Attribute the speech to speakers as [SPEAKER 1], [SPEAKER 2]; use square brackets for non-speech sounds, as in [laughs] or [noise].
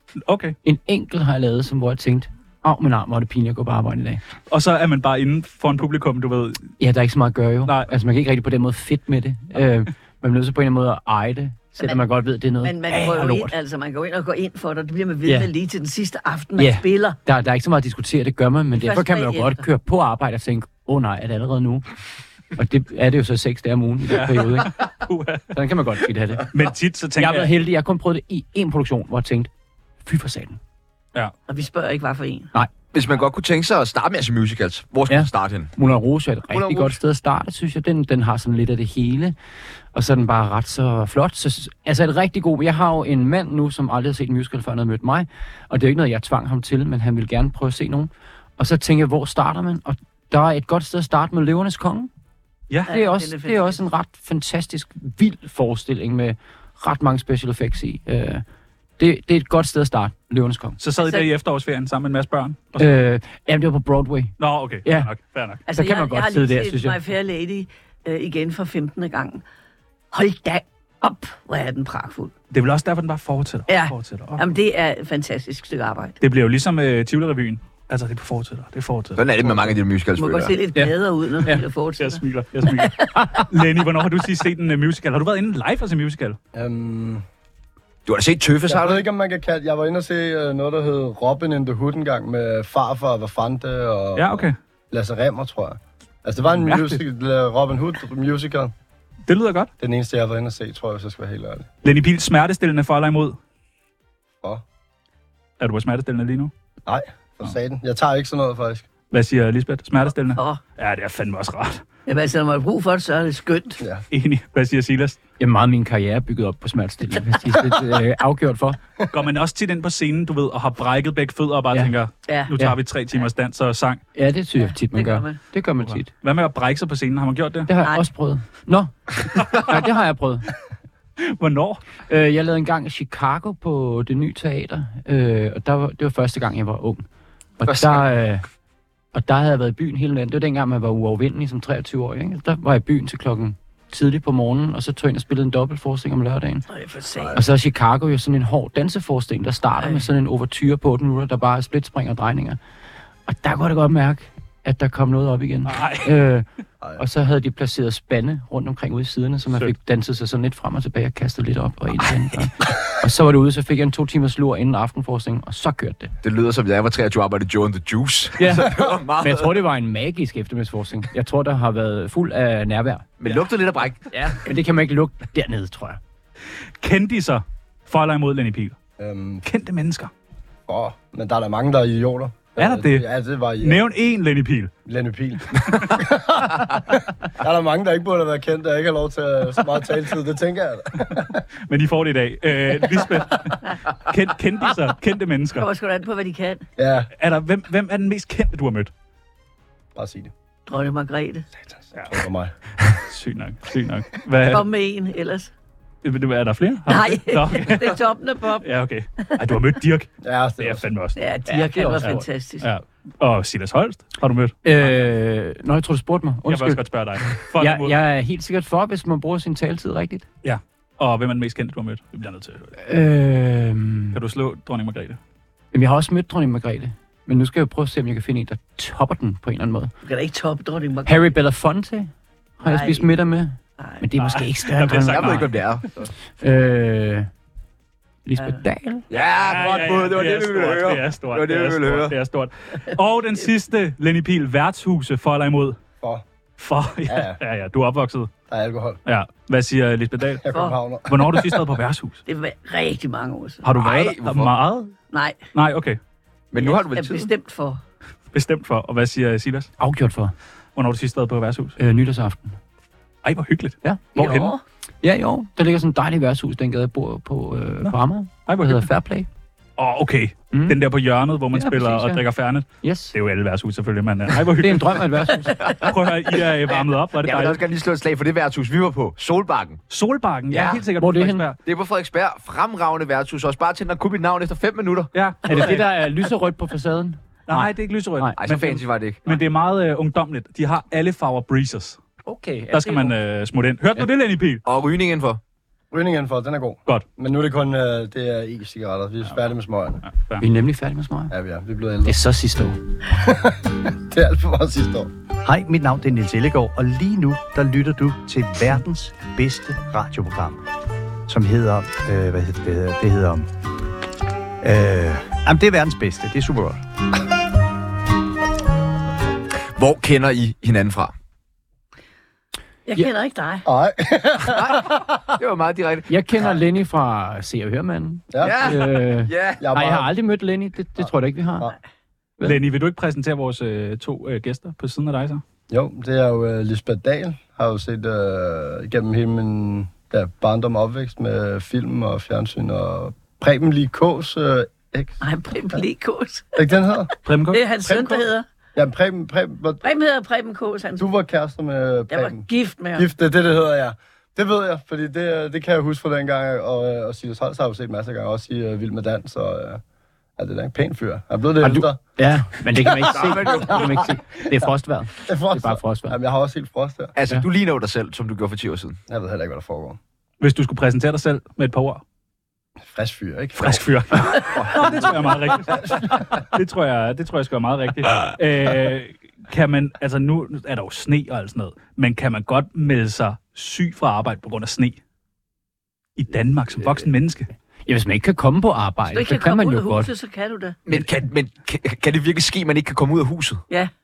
[SPEAKER 1] Okay.
[SPEAKER 2] måde. En enkelt har jeg lavet, som, hvor jeg tænkte, åh, men arm, hvor er det pinligt at gå på arbejde i dag.
[SPEAKER 1] Og så er man bare inde for en publikum, du ved.
[SPEAKER 2] Ja, der er ikke så meget at gøre jo.
[SPEAKER 1] Nej.
[SPEAKER 2] Altså, man kan ikke rigtig på den måde fedt
[SPEAKER 1] [laughs]
[SPEAKER 2] med det. Øh, man bliver nødt til på en eller anden måde at eje det, selvom man,
[SPEAKER 3] Man-
[SPEAKER 2] godt ved, det er noget.
[SPEAKER 3] Men man
[SPEAKER 2] af
[SPEAKER 3] går
[SPEAKER 2] og
[SPEAKER 3] jo ind,
[SPEAKER 2] lort.
[SPEAKER 3] altså man går ind og går ind for dig. Det bliver man ved
[SPEAKER 2] Ja.
[SPEAKER 3] med lige til den sidste aften, man
[SPEAKER 2] Ja.
[SPEAKER 3] spiller.
[SPEAKER 2] Der, der er ikke så meget at diskutere, det gør man, men
[SPEAKER 3] Det er
[SPEAKER 2] derfor
[SPEAKER 3] først
[SPEAKER 2] kan man jo
[SPEAKER 3] bagefter.
[SPEAKER 2] godt køre på arbejde og tænke, åh oh, nej, er det allerede nu? Og det er det jo så seks dage om ugen i den periode, ikke?
[SPEAKER 1] Uha.
[SPEAKER 2] Sådan kan man godt skidt have det.
[SPEAKER 1] Men tit så
[SPEAKER 2] Jeg
[SPEAKER 1] tænker
[SPEAKER 2] har været
[SPEAKER 1] jeg,
[SPEAKER 2] heldig, jeg har kun prøvet det i én produktion, hvor jeg tænkte, fy for satan.
[SPEAKER 3] Og vi spørger ikke, hvad for en.
[SPEAKER 4] Hvis man godt kunne tænke sig at starte med at se musicals, hvor skal
[SPEAKER 2] Ja.
[SPEAKER 4] man starte hen?
[SPEAKER 2] Moulin Rouge er et rigtig
[SPEAKER 4] Rouge.
[SPEAKER 2] godt sted at starte, synes jeg. Den, den har sådan lidt af det hele, og så er den bare ret så flot. Så, altså et rigtig god... Jeg har jo en mand nu, som aldrig har set en musical, før han havde mødt mig, og det er jo ikke noget, jeg tvang ham til, men han ville gerne prøve at se nogen. Og så tænker jeg, hvor starter man? Og der er et godt sted at starte med Løvernes Konge.
[SPEAKER 1] ja,
[SPEAKER 2] det er, også,
[SPEAKER 3] den er
[SPEAKER 2] det er også en ret fantastisk, vild forestilling med ret mange special effects i. Øh, det, det er et godt sted at starte, Løvernes Konge.
[SPEAKER 1] så sad I
[SPEAKER 3] Så-
[SPEAKER 1] der i efterårsferien sammen med en masse børn. Og så,
[SPEAKER 2] Øh, jamen, det var på Broadway.
[SPEAKER 1] Nå, okay,
[SPEAKER 2] Øh. ja.
[SPEAKER 1] fair nok, fair nok.
[SPEAKER 3] Altså,
[SPEAKER 2] Så kan man
[SPEAKER 3] jeg,
[SPEAKER 2] godt
[SPEAKER 3] jeg har
[SPEAKER 2] sidde
[SPEAKER 3] lige
[SPEAKER 2] der,
[SPEAKER 3] set
[SPEAKER 2] synes jeg.
[SPEAKER 3] My Fair Lady øh, igen for 15. gang. Hold da op, hvor er den pragtfuld.
[SPEAKER 1] Det er vel også derfor, den bare fortsætter. og
[SPEAKER 3] Ja.
[SPEAKER 1] fortsætter. og-
[SPEAKER 3] Jamen, det er et fantastisk stykke arbejde.
[SPEAKER 1] Det bliver jo ligesom øh, Tivoli-revyen. Altså, det fortsætter, det fortsætter.
[SPEAKER 4] Sådan er det med mange af de musicals,
[SPEAKER 3] Du må godt
[SPEAKER 4] føler
[SPEAKER 3] se
[SPEAKER 4] jeg.
[SPEAKER 3] lidt
[SPEAKER 2] Ja.
[SPEAKER 3] gladere ud, når du ja.
[SPEAKER 1] Jeg
[SPEAKER 3] fortsætter.
[SPEAKER 1] smiler, jeg smiler. Lenny, hvornår har du sidst set en uh, musical? Har du været inde live og se musical?
[SPEAKER 5] Øhm,
[SPEAKER 4] Du har da set Tøffes, har
[SPEAKER 5] jeg
[SPEAKER 4] du
[SPEAKER 5] ved
[SPEAKER 4] ikke?
[SPEAKER 5] ikke, om man kan kalde... Jeg var inde og se øh, noget, der hed Robin in the Hood engang med farfar og Vafante og
[SPEAKER 1] Ja, okay.
[SPEAKER 5] Lasse Remmer, tror jeg. Altså, det var en
[SPEAKER 1] Mærkeligt.
[SPEAKER 5] musical, øh, Robin Hood musical.
[SPEAKER 1] Det lyder godt.
[SPEAKER 5] Den eneste, jeg har været inde og se, tror jeg, hvis jeg skal være helt ærlig.
[SPEAKER 1] Lenny Pihl, smertestillende for eller imod?
[SPEAKER 5] For?
[SPEAKER 1] Er du på smertestillende lige nu?
[SPEAKER 5] Nej, for satan. Jeg tager ikke sådan noget, faktisk.
[SPEAKER 1] Hvad siger Lisbeth? Smertestillende?
[SPEAKER 3] Åh,
[SPEAKER 1] Ja, det er fandme også rart.
[SPEAKER 3] jamen, altså, når man har brug for det, så er det skønt.
[SPEAKER 5] Ja.
[SPEAKER 1] Enig. Hvad siger Silas?
[SPEAKER 2] Jamen, meget af min karriere er bygget op på smertestillende, hvis det er [laughs] lidt øh, afgjort for.
[SPEAKER 1] Går man også tit ind på scenen, du ved, og har brækket begge fødder og bare ja.
[SPEAKER 2] Ja.
[SPEAKER 1] tænker,
[SPEAKER 3] Ja,
[SPEAKER 1] nu tager
[SPEAKER 2] Ja.
[SPEAKER 1] vi tre timers dans og sang.
[SPEAKER 2] Ja, det synes jeg tit, man
[SPEAKER 3] det gør
[SPEAKER 2] gør.
[SPEAKER 3] man.
[SPEAKER 2] Det gør man tit.
[SPEAKER 1] Hvad med at brække sig på scenen? Har man gjort det?
[SPEAKER 2] Det har jeg
[SPEAKER 3] Nej.
[SPEAKER 2] også prøvet. [laughs] Nå, nej, det har jeg prøvet.
[SPEAKER 1] Hvornår?
[SPEAKER 2] Øh, jeg lavede engang Chicago på det nye teater, øh, og der var, det var første gang, jeg var ung. Og
[SPEAKER 4] Første
[SPEAKER 2] der, øh, og der havde jeg været i byen hele natten. Det var dengang, man var uovervindelig som 23-årig. Ikke? Der var jeg i byen til klokken tidligt på morgenen, og så tog jeg ind og spillede en dobbeltforestilling om lørdagen.
[SPEAKER 3] Nå, jeg får sagt.
[SPEAKER 2] Og så er Chicago jo sådan en hård danseforestilling, der starter
[SPEAKER 3] Ej.
[SPEAKER 2] med sådan en overture på 8 minutter, der bare er splitspring og drejninger. Og der kunne jeg da godt mærke, at der kom noget op igen.
[SPEAKER 1] Nej.
[SPEAKER 2] Øh,
[SPEAKER 5] Ej.
[SPEAKER 2] og så havde de placeret spande rundt omkring ude i siderne, så man
[SPEAKER 1] Sødt.
[SPEAKER 2] fik danset sig sådan lidt frem og tilbage og kastet lidt op og ind igen. Og, og så var det ude, så fik jeg en to timers lur inden aftenforskning, og så kørte det.
[SPEAKER 4] Det lyder som, da jeg var 23 og arbejdede i Joe and the Juice.
[SPEAKER 2] Ja.
[SPEAKER 4] Så [laughs] det var meget...
[SPEAKER 2] Men jeg tror, det var en magisk eftermiddagsforskning. Jeg tror, der har været fuld af nærvær.
[SPEAKER 4] Men lugtede lidt af bræk.
[SPEAKER 2] Ja. Men det kan man ikke lugte dernede, tror jeg.
[SPEAKER 1] Kendisser for eller imod Lenny Pihl?
[SPEAKER 5] Øhm,
[SPEAKER 1] Kendte mennesker.
[SPEAKER 5] for. Men der er der mange, der er idioter. Øh,
[SPEAKER 1] Er der det?
[SPEAKER 5] Ja, det var i
[SPEAKER 1] Nævn én, Lenny Pihl.
[SPEAKER 5] Lenny Pihl. [laughs] der er der mange, der ikke burde have været kendt, der ikke har lov til at så meget taletid. Det tænker jeg. da.
[SPEAKER 1] Men I får det i dag. Øh, Lisbeth, kendt, kendte, sig, kendte
[SPEAKER 3] Det
[SPEAKER 1] mennesker.
[SPEAKER 3] kommer sgu da an på, hvad de kan.
[SPEAKER 5] Ja,
[SPEAKER 1] Er der, hvem, hvem er den mest kendte, du har mødt?
[SPEAKER 5] bare sig det.
[SPEAKER 3] Dronning Margrethe.
[SPEAKER 5] Ja. Det var mig.
[SPEAKER 1] Sygt nok, sygt nok. Hvad,
[SPEAKER 3] Kom med en ellers.
[SPEAKER 1] er der flere? Har du
[SPEAKER 3] Nej,
[SPEAKER 1] det? Nå, okay.
[SPEAKER 3] [laughs] det er toppen af pop.
[SPEAKER 1] Ja, okay. Ej, du har mødt Dirk.
[SPEAKER 5] Ja,
[SPEAKER 1] Det er fandme også.
[SPEAKER 3] Ja, de ja,
[SPEAKER 2] det er
[SPEAKER 3] kan være
[SPEAKER 2] også
[SPEAKER 1] sjovt.
[SPEAKER 3] fantastisk. Ja.
[SPEAKER 1] Ja. Og Silas Holst har du mødt.
[SPEAKER 2] Øh, Nå, jeg tror, du spurgte mig.
[SPEAKER 1] Jeg vil også
[SPEAKER 2] Undskyld.
[SPEAKER 1] godt spørge dig. For
[SPEAKER 2] Jeg,
[SPEAKER 1] ja, ja.
[SPEAKER 2] jeg er helt sikkert for, hvis man bruger sin taletid rigtigt.
[SPEAKER 1] Og hvem er den mest kendte, du har mødt? Vi bliver nødt til at høre det.
[SPEAKER 2] Øhm,
[SPEAKER 1] Kan du slå dronning Margrethe?
[SPEAKER 2] jeg har også mødt dronning Margrethe. Men nu skal jeg jo prøve at se, om jeg kan finde en, der topper den på en eller anden måde.
[SPEAKER 3] Du kan da ikke toppe Dronning Margrethe.
[SPEAKER 2] Harry Belafonte har jeg
[SPEAKER 3] Nej.
[SPEAKER 2] spist middag med.
[SPEAKER 3] Nej.
[SPEAKER 2] Men det er måske
[SPEAKER 1] Nej,
[SPEAKER 2] ikke større end
[SPEAKER 1] der bliver
[SPEAKER 4] Jeg
[SPEAKER 2] dronning.
[SPEAKER 4] ved ikke,
[SPEAKER 1] nej.
[SPEAKER 4] hvem det er.
[SPEAKER 2] Øh, Lisbeth
[SPEAKER 3] Ja.
[SPEAKER 2] Dahl.
[SPEAKER 4] Ja, godt bud. Det var det,
[SPEAKER 1] er
[SPEAKER 4] vi ville høre.
[SPEAKER 1] stort, Det er stort.
[SPEAKER 4] Det var det, vi
[SPEAKER 1] er
[SPEAKER 4] ville
[SPEAKER 1] stort,
[SPEAKER 4] høre.
[SPEAKER 1] Det er stort. Og den sidste, Lenny Pihl, værtshuse for eller imod?
[SPEAKER 5] For.
[SPEAKER 1] For,
[SPEAKER 5] Ja,
[SPEAKER 1] [laughs] ja,
[SPEAKER 5] ja.
[SPEAKER 1] ja, ja. Du er opvokset.
[SPEAKER 5] Der er alkohol.
[SPEAKER 1] Ja. Hvad siger Lisbeth Dahl?
[SPEAKER 5] Jeg er
[SPEAKER 3] For.
[SPEAKER 5] københavner.
[SPEAKER 1] Hvornår har du sidst været på værtshus?
[SPEAKER 3] Det var rigtig mange år siden.
[SPEAKER 1] Har du
[SPEAKER 4] Ej,
[SPEAKER 1] været der
[SPEAKER 4] hvorfor?
[SPEAKER 1] meget?
[SPEAKER 3] Nej,
[SPEAKER 1] Nej, okay.
[SPEAKER 4] Men nu har du
[SPEAKER 3] jeg
[SPEAKER 4] vel
[SPEAKER 3] er
[SPEAKER 4] tid.
[SPEAKER 3] bestemt for.
[SPEAKER 1] Bestemt for. Og hvad siger Silas?
[SPEAKER 2] Afgjort for
[SPEAKER 1] Hvornår har du sidst været på værtshus?
[SPEAKER 2] øh, nytårsaften.
[SPEAKER 1] Ej, hvor hyggeligt.
[SPEAKER 2] Ja.
[SPEAKER 1] Hvor henne?
[SPEAKER 3] Jo,
[SPEAKER 2] Ja, jo. Der ligger sådan en dejlig værtshus, den gade, jeg bor på, øh, på Amager.
[SPEAKER 1] Ej, hvor
[SPEAKER 2] Det hedder
[SPEAKER 1] hyggeligt.
[SPEAKER 2] Fairplay.
[SPEAKER 1] Åh, oh, okay.
[SPEAKER 2] Mm.
[SPEAKER 1] Den der på hjørnet, hvor man ja,
[SPEAKER 2] Ja,
[SPEAKER 1] spiller
[SPEAKER 2] præcis,
[SPEAKER 1] og
[SPEAKER 2] ja.
[SPEAKER 1] drikker færnet.
[SPEAKER 2] Yes.
[SPEAKER 1] Det er jo alle værtshus selvfølgelig, men øh, ej, [laughs] hvor
[SPEAKER 2] Det er
[SPEAKER 1] hyggeligt.
[SPEAKER 2] en drøm af et værtshus.
[SPEAKER 1] Prøv at høre, I er øh, varmet op. Var det
[SPEAKER 4] Jeg vil også
[SPEAKER 1] dejligt?
[SPEAKER 4] gerne lige slå et slag for det værtshus, vi var på. Solbakken.
[SPEAKER 1] Solbakken, ja,
[SPEAKER 4] Ja.
[SPEAKER 1] helt sikkert.
[SPEAKER 2] Hvor er
[SPEAKER 1] på
[SPEAKER 2] det henne?
[SPEAKER 1] Frederiksberg.
[SPEAKER 4] Det er på Frederiksberg. Fremragende værtshus. Også bare til, når kunne mit navn efter 5 minutter.
[SPEAKER 1] Ja,
[SPEAKER 2] Er det det, der er lyserødt på facaden?
[SPEAKER 1] Nej, det er ikke lyserødt.
[SPEAKER 2] Nej.
[SPEAKER 4] Ej, så
[SPEAKER 1] men,
[SPEAKER 4] fancy var det ikke.
[SPEAKER 1] men det er meget øh, ungdomligt. De har alle farver breezers.
[SPEAKER 2] Okay.
[SPEAKER 1] Der skal man øh, smutte ind. Hørte du det, Lenny Pihl?
[SPEAKER 4] Og rygning indenfor.
[SPEAKER 5] Rygningen for, den er god.
[SPEAKER 1] Godt.
[SPEAKER 5] Men nu er det kun øh, det er e-cigaretter. Vi er færdige med smøgerne.
[SPEAKER 1] Ja, fair.
[SPEAKER 2] Vi er nemlig færdige med smøger.
[SPEAKER 5] Ja, vi er. Vi er blevet
[SPEAKER 2] Det
[SPEAKER 5] ældre.
[SPEAKER 2] er så sidste år.
[SPEAKER 5] Det er alt for meget sidste år.
[SPEAKER 6] Hej, mit navn er Nils Ellegaard, og lige nu der lytter du til verdens bedste radioprogram, som hedder... Øh, hvad hedder det? hedder- Det hedder... Øh, jamen, det er verdens bedste. Det er super godt.
[SPEAKER 4] Hvor kender I hinanden [laughs] fra?
[SPEAKER 3] Jeg
[SPEAKER 2] Ja.
[SPEAKER 3] kender ikke dig.
[SPEAKER 5] Nej.
[SPEAKER 4] Det var meget direkte.
[SPEAKER 2] Jeg kender Lenny fra Se og
[SPEAKER 3] [laughs]
[SPEAKER 5] [laughs]
[SPEAKER 2] Hørmanden.
[SPEAKER 5] Ja.
[SPEAKER 4] Ja,
[SPEAKER 2] Øh,
[SPEAKER 4] ja.
[SPEAKER 5] Jeg er
[SPEAKER 2] nej, jeg har
[SPEAKER 5] bare...
[SPEAKER 2] aldrig mødt Lenny. Det, det tror jeg da ikke, vi har.
[SPEAKER 5] Nej.
[SPEAKER 1] Lenny, vil du ikke præsentere vores øh, to øh, gæster på siden af dig så?
[SPEAKER 5] Jo, det er jo øh, Lisbeth Dahl. Har jo set øh, gennem hele min ja, barndom og opvækst med film og fjernsyn og Preben Lee K's... Øh, ikke?
[SPEAKER 3] Nej, Preben Lekos.
[SPEAKER 5] Er ikke den hedder?
[SPEAKER 1] Preben Kås?
[SPEAKER 3] Det er hans søn, der
[SPEAKER 5] Kås?
[SPEAKER 3] hedder.
[SPEAKER 5] Ja, Preben, Preben, hvor,
[SPEAKER 3] Preben hedder Preben Kås. Han,
[SPEAKER 5] du var kærester med
[SPEAKER 3] jeg var
[SPEAKER 5] Preben.
[SPEAKER 3] gift med ham.
[SPEAKER 5] Gift, det er det, det hedder, ja. Det ved jeg, fordi det, øh, det kan jeg huske fra dengang, og, øh, og Silas Holst har jeg jo set masser af gange, også i uh, Vild med Dans, og uh, er det er da en pæn fyr. Er blevet det
[SPEAKER 2] Og du-
[SPEAKER 5] ældre?
[SPEAKER 2] Ja, men det kan man [laughs] ikke se. Det, kan man ikke se. [laughs] det er frostvejr.
[SPEAKER 5] Det er, frost,
[SPEAKER 2] Det er bare frost, hva'?
[SPEAKER 5] Jamen, jeg har også helt frost her.
[SPEAKER 4] Altså, du ligner jo dig selv, som du gjorde for 10 år siden.
[SPEAKER 5] Jeg ved heller ikke, hvad der foregår.
[SPEAKER 1] Hvis du skulle præsentere dig selv med et par ord.
[SPEAKER 5] Frisk fyr, ikke?
[SPEAKER 1] Frisk [laughs] fyr. Nå, det tror jeg er meget rigtigt. Det tror jeg, det tror jeg skal være meget rigtigt. Øh, kan man, altså nu er der jo sne og alt sådan noget, men kan man godt melde sig syg fra arbejde på grund af sne? I Danmark som voksen menneske?
[SPEAKER 2] Ja, hvis man ikke kan komme på
[SPEAKER 3] Hvis du
[SPEAKER 2] arbejde, så
[SPEAKER 3] ikke kan
[SPEAKER 2] kan
[SPEAKER 3] komme
[SPEAKER 2] man
[SPEAKER 3] ud af
[SPEAKER 2] jo godt.
[SPEAKER 3] huset, så kan du det.
[SPEAKER 4] Men kan, men kan, kan det virkelig ske, at man ikke kan komme ud af huset?
[SPEAKER 3] Ja,